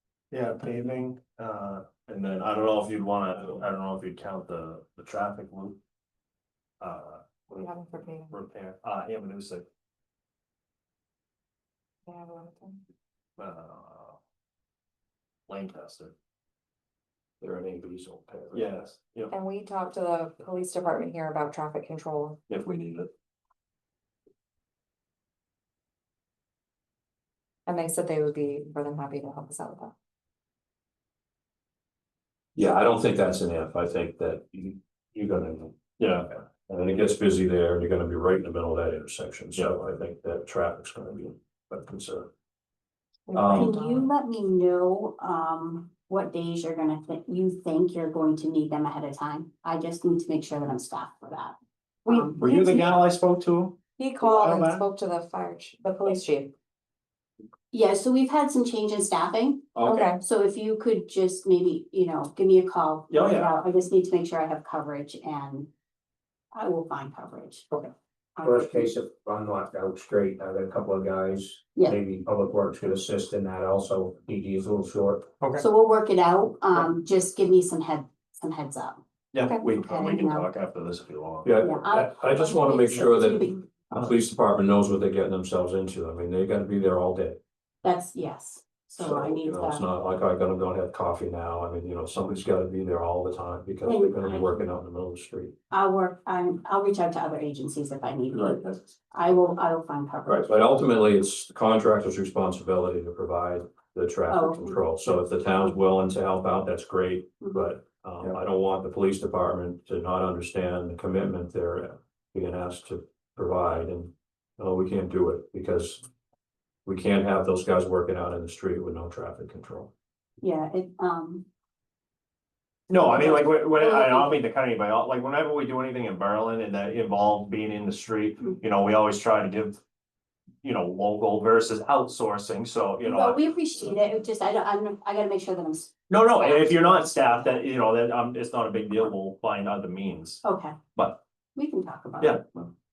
Yeah, paving, uh, and then I don't know if you'd wanna, I don't know if you'd count the, the traffic loop. Uh, What do you have in for paving? repair, uh, yeah, but it was like, Do you have a limit then? uh. Lancaster. There are any visual pair. Yes, yeah, And we talked to the police department here about traffic control. if we need it. And they said they would be more than happy to help us out with that. Yeah, I don't think that's an if, I think that you, you're gonna, Yeah, and then it gets busy there, and you're gonna be right in the middle of that intersection, so I think that traffic's gonna be a concern. We Can Um, might, you uh, let me know, um, what days you're gonna, thi- you think you're going to need them ahead of time? I just need to make sure that I'm staffed for that. We- Um, were you the gal I spoke to? He called Alright. and spoke to the fire, ch- the police chief. Yeah, so we've had some change in staffing, Okay. so if you could just maybe, you know, give me a Oh, call. Yeah, work it yeah. out. I just need to make sure I have coverage and I will find coverage. Okay. Um, Worst case, if I'm locked out straight, I've got a couple of guys, Yeah. maybe Public Works could assist in that also, DD is a little short. Okay. So we'll work it out, um, just give me some head, some heads up. Yeah, Okay. we, we can Yeah. talk after this if you want. Yeah, Yeah, I, I- I just wanna make sure that the Maybe- police department knows what they're getting themselves into, I mean, they're gonna be there all day. That's, yes, so I you need know, It's to, not like I gotta go and have coffee now, I mean, you know, somebody's gotta be there all the time, because they're gonna be working out in the middle of the street. I'll work, I'm, I'll reach out to other agencies if I need. to. Right. I will, I will find coverage. Right, but ultimately, it's the contractor's responsibility to provide the Oh. traffic control, so if the town's willing to help out, that's great, Mm-hmm. but. Um, I don't want the police department to not understand the commitment they're being asked to provide, and, no, we can't do it, because. We can't have those guys working out in the street with no traffic control. Yeah, it, um, No, I mean, like, when, when, I don't mean to cut anybody off, like, whenever we do anything in Berlin and that involves being in the street, you know, we always try to give. You know, local versus outsourcing, so, you but know, we appreciate it, it just, I don't, I'm, I gotta make sure that I'm, s- no, no, and if you're not staffed, that, you know, that, um, it's not a big deal, we'll find other means. okay. But- We can talk about Yeah. it.